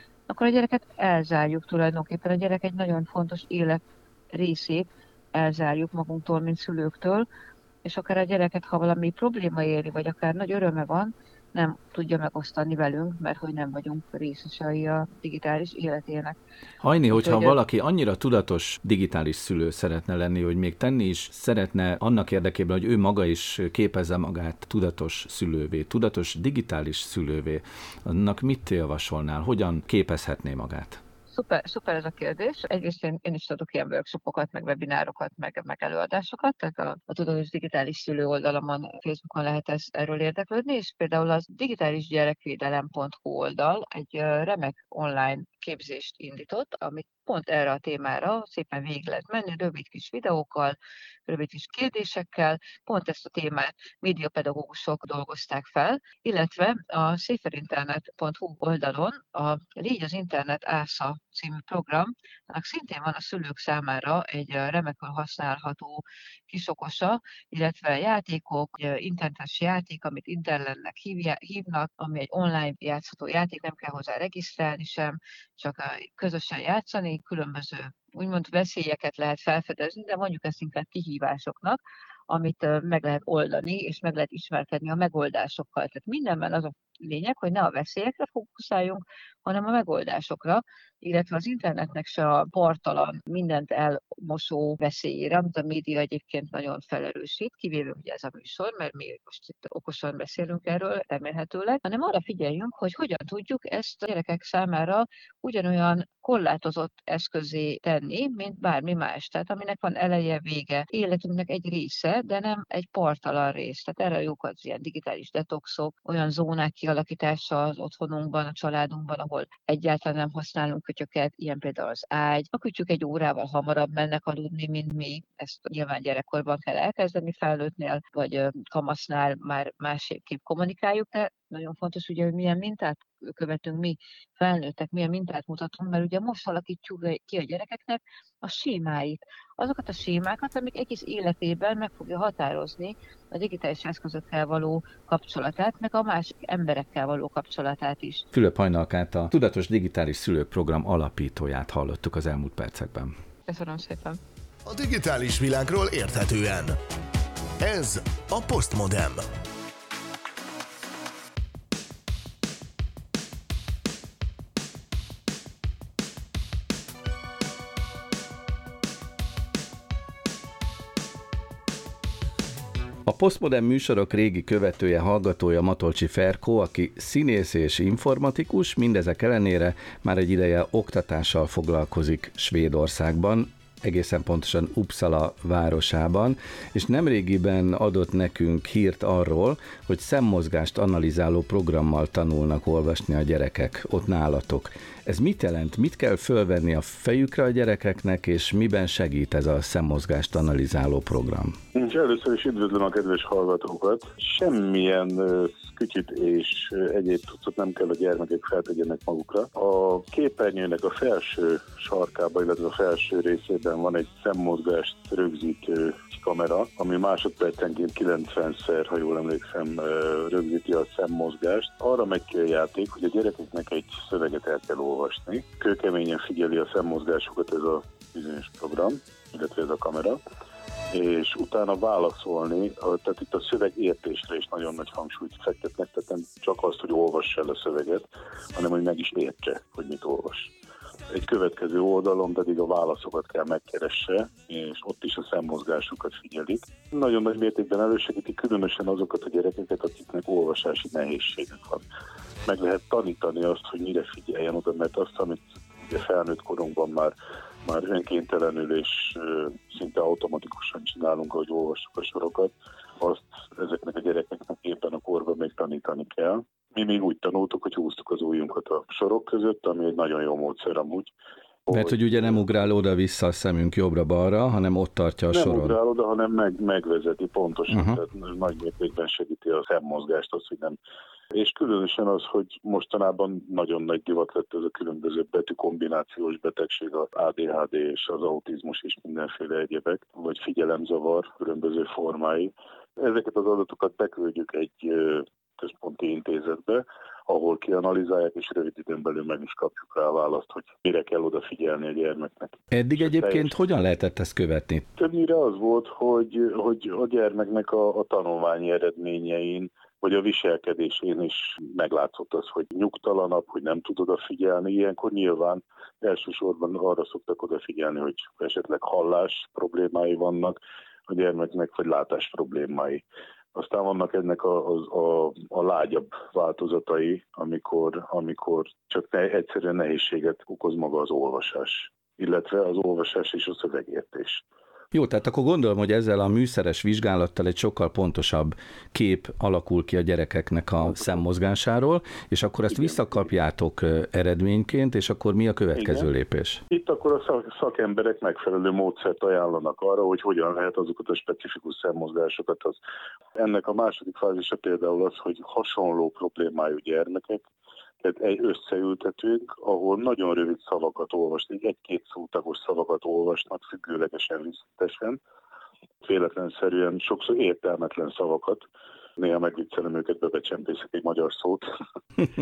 akkor a gyereket elzárjuk tulajdonképpen. A gyerek egy nagyon fontos élet részét elzárjuk magunktól, mint szülőktől, és akár a gyereket, ha valami probléma éri, vagy akár nagy öröme van, nem tudja megosztani velünk, mert hogy nem vagyunk részesei a digitális életének. Hajni, hogyha hogy valaki annyira tudatos digitális szülő szeretne lenni, hogy még tenni is szeretne annak érdekében, hogy ő maga is képezze magát tudatos szülővé, tudatos digitális szülővé, annak mit javasolnál, hogyan képezhetné magát? Szuper, szuper ez a kérdés. Egyrészt én, én is adok ilyen workshopokat, meg webinárokat, meg, meg előadásokat, tehát a, a Tudatos Digitális Szülő oldalamon, Facebookon lehet ez, erről érdeklődni, és például az digitális gyerekvédelem.hu oldal egy remek online képzést indított, amit pont erre a témára szépen végig lehet menni, rövid kis videókkal, rövid kis kérdésekkel, pont ezt a témát médiapedagógusok dolgozták fel, illetve a széferinternet.hu oldalon a Légy az Internet ÁSZA című program, annak szintén van a szülők számára egy remekül használható kisokosa, illetve játékok, internetes játék, amit internetnek hívnak, ami egy online játszható játék, nem kell hozzá regisztrálni sem, csak közösen játszani, különböző úgymond veszélyeket lehet felfedezni, de mondjuk ezt inkább kihívásoknak, amit meg lehet oldani, és meg lehet ismerkedni a megoldásokkal. Tehát mindenben az a lényeg, hogy ne a veszélyekre fókuszáljunk, hanem a megoldásokra, illetve az internetnek se a partalan, mindent elmosó veszélyére, amit a média egyébként nagyon felerősít, kivéve ugye ez a műsor, mert mi most itt okosan beszélünk erről, remélhetőleg, hanem arra figyeljünk, hogy hogyan tudjuk ezt a gyerekek számára ugyanolyan korlátozott eszközé tenni, mint bármi más. Tehát aminek van eleje, vége, életünknek egy része, de nem egy partalan rész. Tehát erre jók az ilyen digitális detoxok, olyan zónák kialakítása az otthonunkban, a családunkban, ahol egyáltalán nem használunk kötyöket, ilyen például az ágy. A kütyük egy órával hamarabb mennek aludni, mint mi. Ezt nyilván gyerekkorban kell elkezdeni felnőttnél, vagy kamasznál már másképp kommunikáljuk, de nagyon fontos ugye, hogy milyen mintát követünk mi felnőttek, milyen mintát mutatunk, mert ugye most alakítjuk ki a gyerekeknek a sémáit. Azokat a sémákat, amik egész életében meg fogja határozni a digitális eszközökkel való kapcsolatát, meg a másik emberekkel való kapcsolatát is. Fülöp Hajnalkát a Tudatos Digitális Szülőprogram alapítóját hallottuk az elmúlt percekben. Köszönöm szépen. A digitális világról érthetően. Ez a Postmodem. Postmodern műsorok régi követője, hallgatója Matolcsi Ferkó, aki színész és informatikus, mindezek ellenére már egy ideje oktatással foglalkozik Svédországban, egészen pontosan Uppsala városában, és nemrégiben adott nekünk hírt arról, hogy szemmozgást analizáló programmal tanulnak olvasni a gyerekek ott nálatok. Ez mit jelent? Mit kell fölvenni a fejükre a gyerekeknek, és miben segít ez a szemmozgást analizáló program? És először is üdvözlöm a kedves hallgatókat. Semmilyen kütyüt és egyéb tudszot nem kell a gyermekek feltegyenek magukra. A képernyőnek a felső sarkában, illetve a felső részében van egy szemmozgást rögzítő kamera, ami másodpercenként 90-szer, ha jól emlékszem, rögzíti a szemmozgást. Arra megy ki a játék, hogy a gyerekeknek egy szöveget el kell olvasni. Kőkeményen figyeli a szemmozgásokat ez a bizonyos program, illetve ez a kamera és utána válaszolni, tehát itt a szöveg értésre is nagyon nagy hangsúlyt fektetnek, tehát nem csak azt, hogy olvass el a szöveget, hanem hogy meg is értse, hogy mit olvas. Egy következő oldalon pedig a válaszokat kell megkeresse, és ott is a szemmozgásukat figyelik. Nagyon nagy mértékben elősegíti különösen azokat a gyerekeket, akiknek olvasási nehézségek van. Meg lehet tanítani azt, hogy mire figyeljen oda, mert azt, amit ugye felnőtt korunkban már már önkéntelenül és szinte automatikusan csinálunk, ahogy olvassuk a sorokat, azt ezeknek a gyerekeknek éppen a korban még tanítani kell. Mi még úgy tanultuk, hogy húztuk az ujjunkat a sorok között, ami egy nagyon jó módszer amúgy. Mert hogy ugye nem ugrál oda-vissza a szemünk jobbra-balra, hanem ott tartja a nem soron. Nem ugrál oda, hanem meg, megvezeti pontosan. Uh-huh. Tehát nagy mértékben segíti a szemmozgást, az, hogy nem és különösen az, hogy mostanában nagyon nagy divat lett ez a különböző betűkombinációs betegség, az ADHD és az autizmus és mindenféle egyebek, vagy figyelemzavar különböző formái. Ezeket az adatokat beküldjük egy központi intézetbe, ahol kianalizálják, és rövid időn belül meg is kapjuk rá a választ, hogy mire kell odafigyelni a gyermeknek. Eddig egyébként teljes... hogyan lehetett ezt követni? Többnyire az volt, hogy, hogy a gyermeknek a, a tanulmányi eredményein vagy a viselkedésén is meglátszott az, hogy nyugtalanabb, hogy nem tud odafigyelni. Ilyenkor nyilván elsősorban arra szoktak odafigyelni, hogy esetleg hallás problémái vannak a gyermeknek, vagy látás problémái. Aztán vannak ennek a, a, a, a lágyabb változatai, amikor, amikor csak ne, egyszerűen nehézséget okoz maga az olvasás, illetve az olvasás és a szövegértés. Jó, tehát akkor gondolom, hogy ezzel a műszeres vizsgálattal egy sokkal pontosabb kép alakul ki a gyerekeknek a szemmozgásáról, és akkor ezt visszakapjátok eredményként, és akkor mi a következő Igen. lépés? Itt akkor a szakemberek megfelelő módszert ajánlanak arra, hogy hogyan lehet azokat a specifikus szemmozgásokat. Az. Ennek a második fázisa például az, hogy hasonló problémájú gyermekek egy összeültetünk, ahol nagyon rövid szavakat olvasnak, egy-két szótagos szavakat olvasnak függőlegesen, visszatesen, véletlenszerűen sokszor értelmetlen szavakat, néha megviccelem őket, bebecsempészek egy magyar szót,